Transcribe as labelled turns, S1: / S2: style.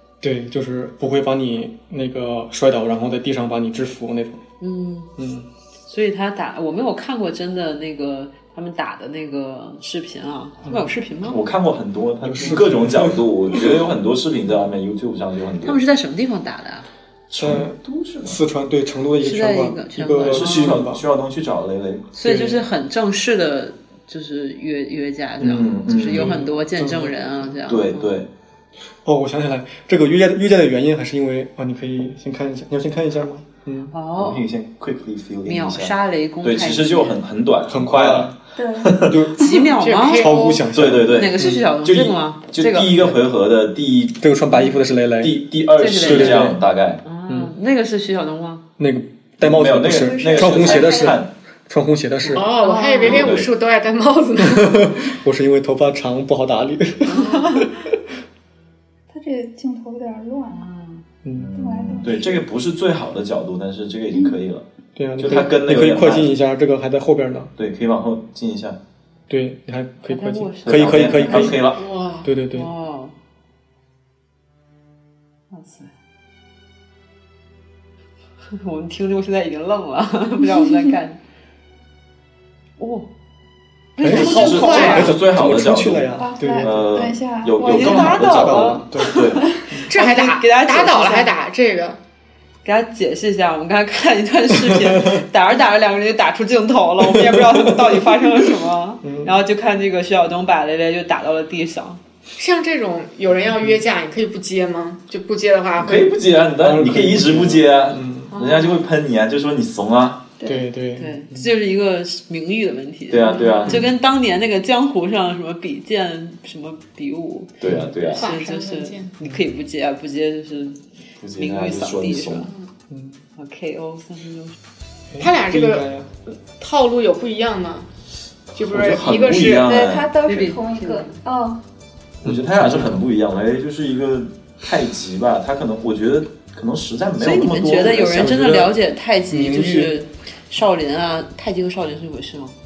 S1: 对，就是不会把你那个摔倒，然后在地上把你制服那种。
S2: 嗯，
S1: 嗯，
S2: 所以他打我没有看过真的那个他们打的那个视频啊，他们有视频吗？
S3: 我看过很多，他
S1: 是
S3: 各种角度，我觉得有很多视频在外面 YouTube 上有很
S2: 他
S3: 多
S2: 们。是在什么地方打的啊？
S1: 成
S3: 都是吧
S1: 四川对成都的一个
S2: 是在
S1: 拳
S2: 一
S1: 馆
S2: 个，
S1: 一
S2: 拳
S1: 个
S2: 馆
S3: 是徐
S1: 拳
S3: 晓
S1: 啊馆吧
S3: 东，徐晓东去找雷雷，
S2: 所以就是很正式的，就是约约架这样，
S3: 嗯嗯
S2: 就是有很多见证人啊这样。
S3: 对对，
S1: 哦，我想起来，这个约架约架的原因还是因为啊，你可以先看一下，你要先看一下吗？嗯，
S3: 我们
S2: 哦
S3: 可，以先 quickly fill in
S2: 秒
S3: 一下。
S2: 杀雷公太
S3: 嗯对，
S2: 极，
S3: 其实就很很短，
S1: 很
S3: 快
S1: 快
S3: 了。
S4: 对，
S1: 就
S2: 几秒吗？
S1: 超乎想象。
S3: 对对对，
S2: 哪个是徐晓东
S3: 就一
S2: 这个吗？
S3: 就
S2: 这个
S3: 第一个回合的第一
S1: 这个穿白衣服的是雷雷，
S3: 第第二十
S2: 这是
S3: 这
S2: 哪个
S3: 样大概，
S2: 啊，那个是徐晓东吗？
S1: 那个戴帽
S3: 没
S1: 子
S3: 有
S1: 的
S3: 那
S1: 不
S3: 个
S1: 是，
S3: 那个
S1: 穿红鞋的是，
S3: 看
S1: 穿红鞋的
S2: 啊
S1: 是，
S5: 哦，我还以为练武术都爱戴帽子呢。
S1: 我是因为头发长不好打 理。
S4: 他这个镜头有点乱啊。
S1: 嗯，
S3: 对这个不是最好的角度，但是这个已经可以了。
S1: 对啊，你
S3: 就
S1: 可
S3: 它跟
S1: 以
S3: 那
S1: 你
S3: 个
S1: 可以
S3: 有点
S1: 快
S3: 慢
S1: 进一下，这个还在后边呢。
S3: 对，可以往后进一下。
S1: 对，你还可以快进
S2: 还在卧，室
S1: 可以可以可以可以
S3: 啊可，以了。
S2: 哇，
S1: 对对对，
S2: 哦，哇塞！ 我们听众现在已经愣了， 不知道我们在 干。哦，
S1: 哎，
S3: 这
S1: 好
S3: 是
S1: 快
S3: 这
S1: 啊！
S3: 是最好的
S1: 怎
S3: 角
S1: 么
S3: 度
S1: 出去了。
S4: 啊
S1: 呀？对对，
S3: 呃
S4: 等一下，
S3: 有
S4: 我
S3: 有
S2: 已
S3: 更
S2: 经
S3: 好
S2: 打
S3: 的
S2: 倒
S3: 角度
S2: 了，
S3: 对 对，
S5: 这还打
S2: 给大家解释
S5: 打
S2: 一下
S5: 倒了还打这个，
S2: 给大家解释一下，我们刚才看一段视频，打着打着两个人就打出镜头了，我们也不知道他们到底发生了什么。
S3: 嗯
S2: 然后就看这个徐晓东把雷雷就打到了地上，
S5: 像这种有人要约架，你可以不接吗？就不接的话，
S3: 可以不接啊，你当然你可以一直不接啊，
S1: 嗯，
S3: 人家就会喷你啊，就说你怂啊，
S1: 对对
S2: 对，这就是一个名誉的问题。
S3: 对啊对啊
S2: 就跟当年那个江湖上什么比剑、什么比武，
S3: 对啊对啊，
S5: 华
S2: 是
S5: 山
S2: 就
S5: 论
S2: 是
S5: 剑
S2: 你可以不接啊，不接就是
S3: 估计
S2: 名
S3: 那
S2: 誉
S3: 就
S2: 扫
S3: 说
S2: 地
S3: 你
S2: 是
S3: 怂
S2: 吧。？啊 KO 三分钟，
S5: 他俩这
S1: 不应
S5: 个
S1: 该啊
S5: 套路有不一样吗？就不
S3: 我觉
S5: 是
S3: 得很
S5: 一个
S3: 不一
S5: 是
S3: 样
S4: 对，
S3: 哎
S4: 它都
S2: 对
S4: 是
S2: 比
S4: 同一
S2: 是
S4: 个
S2: 吧
S4: 哦，
S3: 我觉得他俩是很不一样的，哎，就是一个太极吧，他可能我觉得可能实在没有
S2: 所以
S3: 那
S2: 你
S3: 么
S2: 们
S3: 多。
S2: 觉得有人真的了
S3: 解？
S2: 解太极
S1: 名
S2: 就
S1: 誉
S2: 是少林啊？太极和少林是一回事吗？